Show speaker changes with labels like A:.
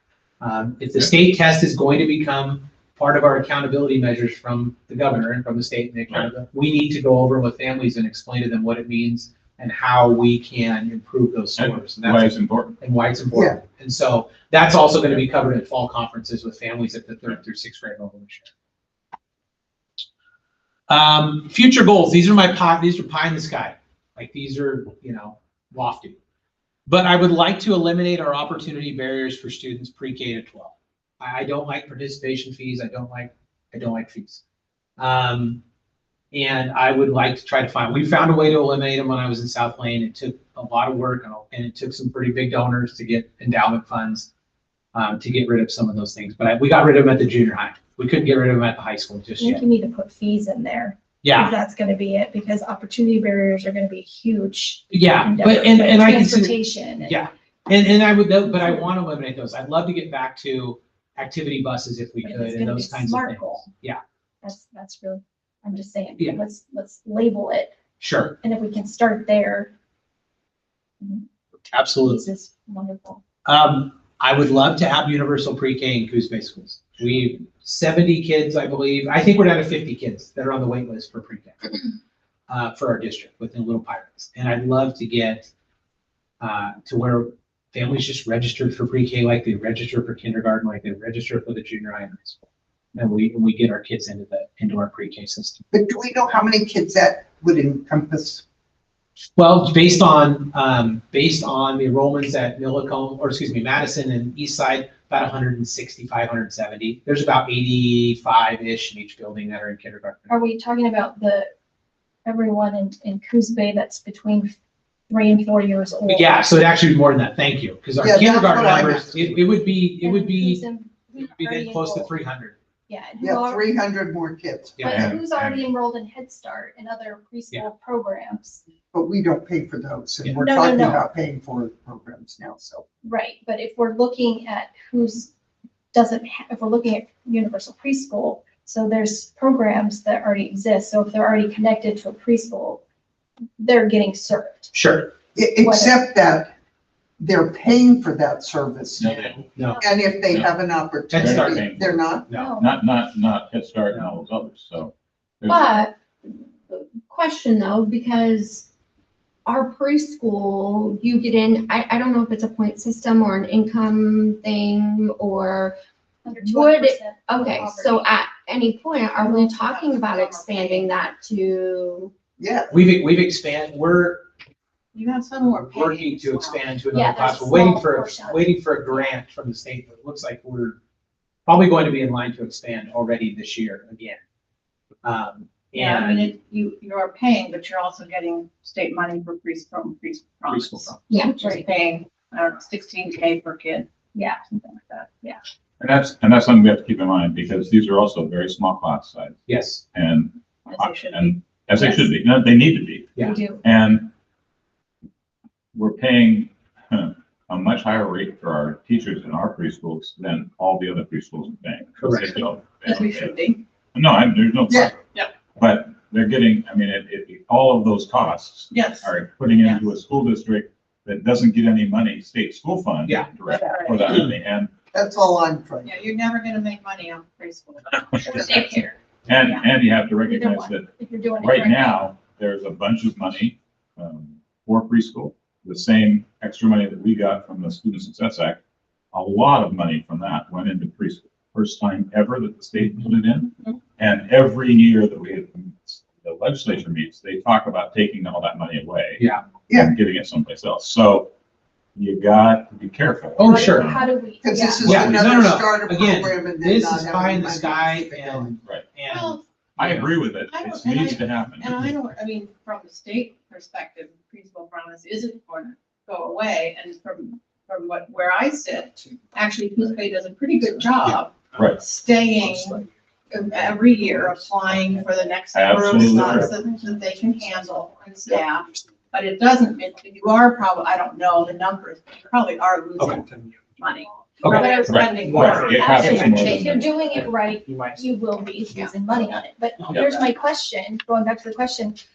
A: Um, If the state test is going to become part of our accountability measures from the governor and from the state and the accountability, we need to go over with families and explain to them what it means and how we can improve those scores. And
B: Why
A: that's,
B: it's important.
A: and why it's important. And so that's also going to be covered at fall conferences with families at the third through sixth grade level this year. Um, future goals, these are my pie, these are pie in the sky. Like these are, you know, lofty. But I would like to eliminate our opportunity barriers for students pre-K to twelve. I, I don't like participation fees. I don't like, I don't like fees. Um, and I would like to try to find, we found a way to eliminate them when I was in South Lane. It took a lot of work and a- and it took some pretty big donors to get endowment funds um, to get rid of some of those things. But I- we got rid of them at the junior high. We couldn't get rid of them at the high school
C: I
A: just
C: think
A: yet.
C: you need to put fees in there.
A: Yeah,
C: If that's gonna be it, because opportunity barriers are gonna be huge.
A: yeah. But, and, and I can see.
C: Transportation and.
A: Yeah, and, and I would, tho- but I want to eliminate those. I'd love to get back to activity buses if we
C: But
A: could
C: it's
A: and
C: gonna
A: those
C: be
A: kinds of
C: smart
A: things.
C: goal.
A: Yeah,
C: That's, that's really, I'm just saying,
A: Yeah.
C: let's, let's label it,
A: sure,
C: and if we can start there,
A: absolutely.
C: this is wonderful.
A: Um, I would love to have universal pre-K in Coos Bay schools. We, seventy kids, I believe, I think we're down to fifty kids that are on the wait list for pre-K. Uh, for our district within Little Pirates. And I'd love to get, uh, to where families just registered for pre-K like they register for kindergarten, like they register for the junior high and high school. And we, and we get our kids into the, into our pre-K system.
D: But do we know how many kids that would encompass?
A: Well, based on, um, based on the enrollments at Millicom, or excuse me, Madison and East Side, about 165, 170. There's about 85-ish in each building that are in kindergarten.
C: Are we talking about the, everyone in, in Coos Bay that's between three and four years old?
A: Yeah, so it'd actually be more than that, thank you, because our
D: Yeah, that's
A: kindergarten
D: what I
A: numbers,
D: meant.
A: it, it would be, it would be,
C: And who's in-
A: it would be
C: already
A: then close to
C: enrolled?
A: 300.
C: Yeah. and who
D: Yeah,
C: are-
D: three hundred more kids,
A: Yeah,
C: But who's already enrolled in Head Start and other preschool programs?
D: but we don't pay for those, and we're
C: No, no,
D: talking
C: no.
D: about paying for programs now, so.
C: Right, but if we're looking at who's, doesn't, ha- if we're looking at universal preschool, so there's programs that already exist, so if they're already connected to a preschool, they're getting served.
A: sure,
D: E- Except that they're paying for that service
B: No,
D: now,
B: they-
A: no,
D: and if they
B: No.
D: have an
A: Start
D: opportunity,
B: paying.
D: they're not,
A: no,
B: Not, not, not Head Start and all those others, so. there's-
E: But, question though, because our preschool, you get in, I, I don't know if it's a point system or an income thing or,
C: under
E: Would-
C: 20%
E: okay, so at any point, are we talking about expanding that to?
D: yeah.
A: we've, we've expanded, we're
F: You got some more.
A: working to expand to
C: Yeah,
A: another
C: there's a
A: class, we're waiting
C: small
A: for,
C: portion of it.
A: waiting for a grant from the state, but it looks like we're probably going to be in line to expand already this year again. Um,
F: Yeah, I mean,
A: and
F: it- you, you are paying, but you're also getting state money for preschool, preschool.
A: preschool. program.
E: Yeah.
F: Which is paying, I don't know, sixteen K per kid.
C: Yeah.
F: Something like that. Yeah.
B: And that's, and that's something we have to keep in mind, because these are also very small class size,
A: Yes,
B: and,
F: As they should be.
B: and, as they
F: Yes.
B: should be, no, they need to be,
A: Yeah.
C: We do,
B: and we're paying huh, a much higher rate for our teachers in our preschools than all the other preschools are paying.
A: Correct.
B: They don't- they
F: As
B: don't
F: we
B: pay
F: should be.
B: No, I, there's no.
D: Yeah,
F: yeah.
B: But they're getting, I mean, it, it, all of those costs
F: Yes.
B: are putting into a school district that doesn't get any money, state school fund.
A: Yeah.
B: Direct for that, and,
D: That's all I'm trying.
F: Yeah, you're never gonna make money on preschool.
C: daycare.
B: and,
F: Yeah.
B: and you have to
C: Either
B: recognize
C: one.
B: that
C: if you're doing it
B: right now, there's a bunch of money, um, for preschool. The same extra money that we got from the Student Success Act, a lot of money from that went into preschool. First time ever that the state put it in.
F: Mhm.
B: And every year that we, have- the legislature meets, they talk about taking all that money away.
A: Yeah.
D: Yeah.
B: And giving it someplace else. So you got to be careful.
A: Oh,
C: How do-
A: sure.
C: How do we,
D: Because
C: yeah.
D: this is
A: Yeah, no,
D: another
A: no, no.
D: starter
A: Again,
D: program and then
A: this
D: not
A: is pie in
D: having
A: the
D: money.
A: sky and,
B: Right.
A: and,
F: Well,
B: I agree with it.
F: I don't-
B: It
F: and I-
B: needs to happen.
F: and I don't, I mean, from the state perspective, preschool promise isn't gonna go away. And from, from what, where I sit, actually, Coos Bay does a pretty good job
B: Right.
F: staying every year applying for the next number of
B: Absolutely.
F: slots that, that they can handle and staff. But it doesn't, it- you are probably, I don't know the numbers, but you probably are losing money.
A: Okay.
F: But I'm spending
B: Right,
F: more.
B: it happens
C: Absolutely.
B: more
C: If you're
B: than that.
C: doing it right,
A: you might,
C: you will be
F: Yeah.
C: losing money on it. But
A: Yeah.
C: here's my question, going back to the question.